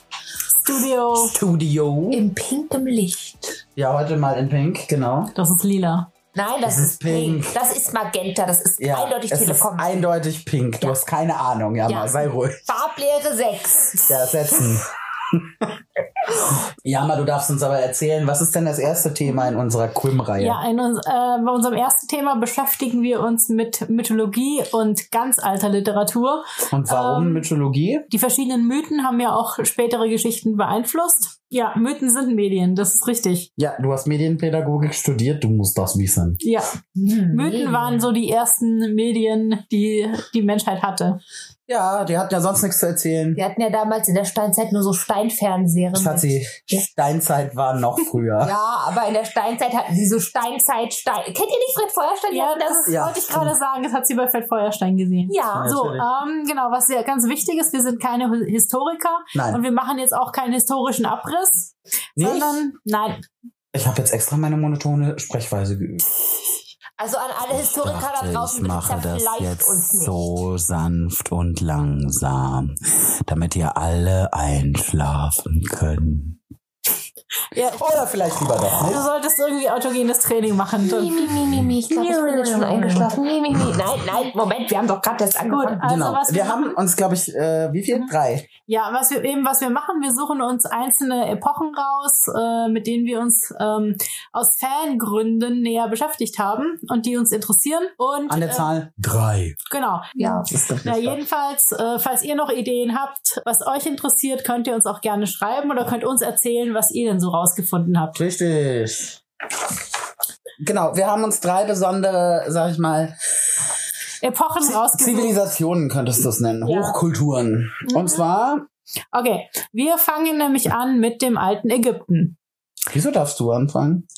Studio. Studio. In pinkem Licht. Ja, heute mal in Pink, genau. Das ist lila. Nein, das, ist ist pink. pink. Das ist Magenta, das ist Ja, eindeutig es Telekom. Ist eindeutig Pink. Du hast keine Ahnung, Yama, Ja. sei ruhig. Farblehre 6. Ja, setzen. Yama, du darfst uns aber erzählen, was ist denn das erste Thema in unserer Quim-Reihe? Ja, in uns, äh, bei unserem ersten Thema beschäftigen wir uns mit Mythologie und ganz alter Literatur. Und warum Ähm, Mythologie? Die verschiedenen Mythen haben ja auch spätere Geschichten beeinflusst. Ja, Mythen sind Medien, das ist richtig. Ja, du hast Medienpädagogik studiert, du musst das wissen. Ja, Hm, Mythen waren so die ersten Medien, die die Menschheit hatte. Ja, die hatten ja sonst nichts zu erzählen. Wir hatten ja damals in der Steinzeit nur so Steinfernsehen. Das hat sie, Ja. Steinzeit war noch früher. Ja, aber in der Steinzeit hatten sie so Steinzeit, Stein. Kennt ihr nicht Fred Feuerstein? Die Ja, hatten das Ja. wollte ich gerade sagen, das hat sie bei Feld Feuerstein gesehen. Ja. So, natürlich. ähm, genau, was ja ganz wichtig ist, wir sind keine Hi- Historiker Nein. und wir machen jetzt auch keinen historischen Abriss, Nicht? sondern nein, Ich habe jetzt extra meine monotone Sprechweise geübt. Also an alle Historiker da draußen, bitte zerfleischt uns nicht. sanft und langsam, damit ihr alle einschlafen könnt. Ja. Oder vielleicht lieber doch du Also, nicht. solltest irgendwie autogenes Training machen. Mi, mi, mi, mi, mi. Ich glaube, ich bin jetzt schon eingeschlafen. Mi, mi, mi. Nein, nein, Moment, wir haben doch gerade erst Gut, angefangen. also genau. was wir haben uns, glaube ich, äh, wie Mhm. viel? Drei. Ja, was wir eben, was wir machen, wir suchen uns einzelne Epochen raus, äh, mit denen wir uns ähm, aus Fangründen näher beschäftigt haben und die uns interessieren. Und An der äh, Zahl? Drei. genau. Ja. Das ist doch Na, nicht wahr. jedenfalls, äh, falls ihr noch Ideen habt, was euch interessiert, könnt ihr uns auch gerne schreiben oder könnt uns erzählen, was ihr denn so rausgefunden habt. Richtig. Genau, wir haben uns drei besondere, sag ich mal, Epochen rausgefunden. Zivilisationen könntest du es nennen, Ja. Hochkulturen. Mhm. Und zwar, Okay, wir fangen nämlich an mit dem alten Ägypten. wieso darfst du anfangen?